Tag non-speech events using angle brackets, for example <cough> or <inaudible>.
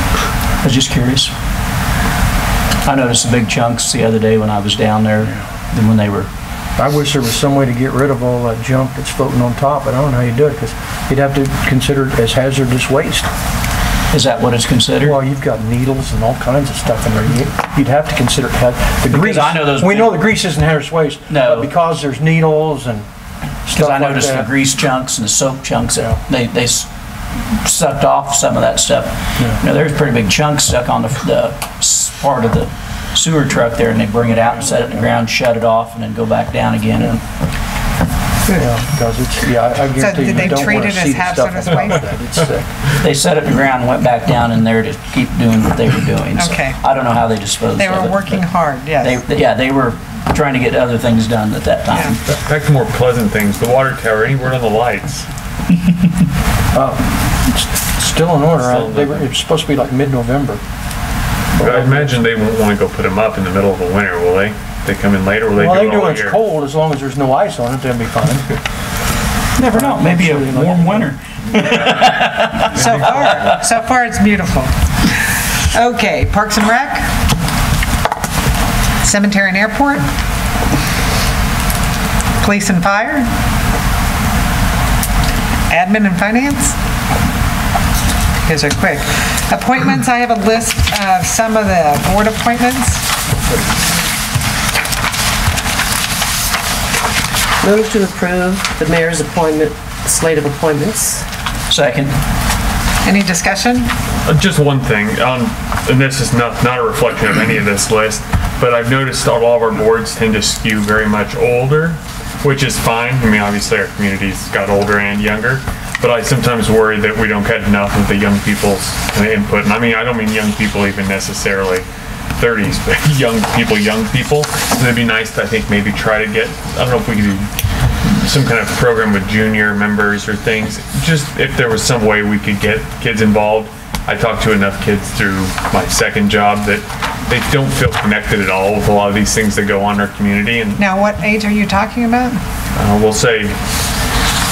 I was just curious. I noticed the big chunks the other day when I was down there, than when they were, I wish there was some way to get rid of all that junk that's floating on top, but I don't know how you do it, because you'd have to consider it as hazardous waste. is that what it's considered? Well, you've got needles and all kinds of stuff in there, You- you'd have to consider it has, the grease. Because I know those We big- know the grease isn't hazardous waste. No. But because there's needles and stuff Because I like noticed the that. grease chunks and the soap chunks, Yeah. they, they s- sucked off some of that stuff. Yeah. You know, there's pretty big chunks stuck on the, the s- part of the sewer truck there, and they bring it out and set it in the ground, shut it off, and then go back down again. And Yeah, because it's, yeah, I- I guarantee you, did they you don't treat want to it as see the stuff on hazardous top waste? of that, it's sick. They set it in the ground and went back down in there to keep doing what they were doing. So Okay. I don't know how they disposed of it. They were but working hard, They, yes. yeah, they were trying to get other things done at that time. Back to more pleasant things, the water tower, any word on the lights? Still in order, I- Still they were, it's supposed to be like mid-November. I imagine they won't want to go put them up in the middle of the winter, will they? They come in later, will they do Well, it they do all when it's year? cold, as long as there's no ice on it, they'll be fine. Never know, maybe a warm winter. So far, so far it's beautiful. Okay, Parks and Rec? Cemetery and Airport? Police and Fire? Admin and Finance? These are quick. Appointments, I have a list of some of the board appointments. Move to approve the mayor's appointment, slate of appointments. Second, Any discussion? Uh, Just one thing, um, and this is not, not a reflection of any of this list, but I've noticed a lot of our boards tend to skew very much older, which is fine. I mean, obviously our community's got older and younger, but I sometimes worry that we don't get enough of the young people's kinda input. And I mean, I don't mean young people even necessarily thirties, but <laughs> young people, young people. So it'd be nice to, I think, maybe try to get, I don't know if we could do some kind of program with junior members or things. Just if there was some way we could get kids involved. I talked to enough kids through my second job that they don't feel connected at all with a lot of these things that go on in our community. And Now, what age are you talking about? uh, we'll say,